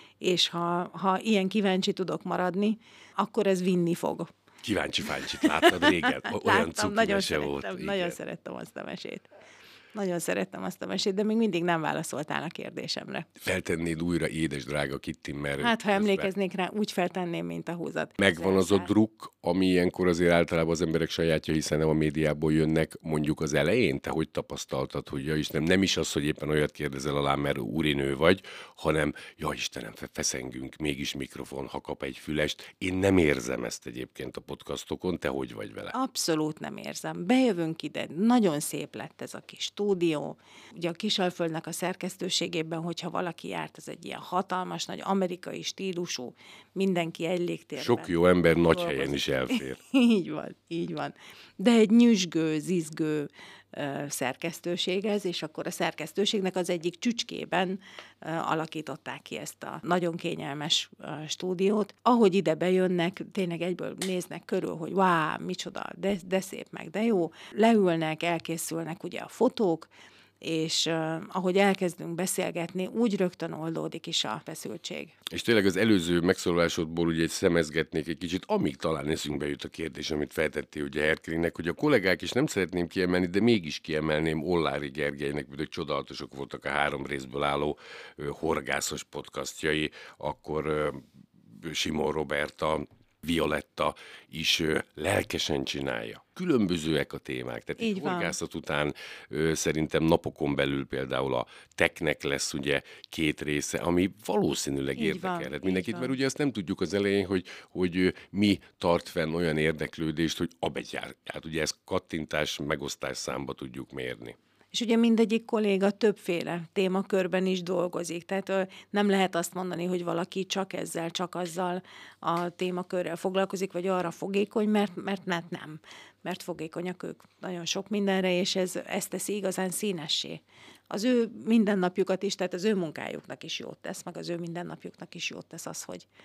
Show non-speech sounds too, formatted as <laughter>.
és ha, ha ilyen kíváncsi tudok maradni, akkor ez vinni fog. Kíváncsi fáncsit láttad régen? Olyan Láttam, nagyon volt. Szerettem, nagyon szerettem azt a mesét. Nagyon szerettem azt a mesét, de még mindig nem válaszoltál a kérdésemre. Feltennéd újra, édes drága Kitty, mert... Hát, ha emlékeznék rá, úgy feltenném, mint a húzat. Megvan az a druk, ami ilyenkor azért általában az emberek sajátja, hiszen nem a médiából jönnek mondjuk az elején. Te hogy tapasztaltad, hogy ja Istenem, nem is az, hogy éppen olyat kérdezel alá, mert úrinő vagy, hanem ja Istenem, feszengünk, mégis mikrofon, ha kap egy fülest. Én nem érzem ezt egyébként a podcastokon, te hogy vagy vele? Abszolút nem érzem. Bejövünk ide, nagyon szép lett ez a kis stúdió. Ugye a Kisalföldnek a szerkesztőségében, hogyha valaki járt, az egy ilyen hatalmas, nagy amerikai stílusú, mindenki egy légtérben. Sok jó ember nagy helyen is elfér. <laughs> így van, így van. De egy nyüzsgő, zizgő szerkesztőség ez, és akkor a szerkesztőségnek az egyik csücskében alakították ki ezt a nagyon kényelmes stúdiót. Ahogy ide bejönnek, tényleg egyből néznek körül, hogy wow, micsoda, de, de szép meg, de jó. Leülnek, elkészülnek ugye a fotók, és uh, ahogy elkezdünk beszélgetni, úgy rögtön oldódik is a feszültség. És tényleg az előző megszólalásodból ugye egy szemezgetnék egy kicsit, amíg talán eszünkbe jut a kérdés, amit feltettél ugye Herklinek, hogy a kollégák is nem szeretném kiemelni, de mégis kiemelném Ollári Gergelynek, hogy csodálatosok voltak a három részből álló uh, horgászos podcastjai, akkor uh, Simon Roberta Violetta is lelkesen csinálja különbözőek a témák. Tehát Így itt horgászat után ö, szerintem napokon belül például a teknek lesz ugye két része, ami valószínűleg Így érdekel. Hát mindenkit, van. mert ugye azt nem tudjuk az elején, hogy, hogy mi tart fenn olyan érdeklődést, hogy abegyár. Hát ugye ez kattintás, megosztás számba tudjuk mérni. És ugye mindegyik kolléga többféle témakörben is dolgozik, tehát nem lehet azt mondani, hogy valaki csak ezzel, csak azzal a témakörrel foglalkozik, vagy arra fogékony, mert, mert nem, mert fogékonyak ők nagyon sok mindenre, és ez, ez teszi igazán színessé az ő mindennapjukat is, tehát az ő munkájuknak is jót tesz, meg az ő mindennapjuknak is jót tesz az, hogy...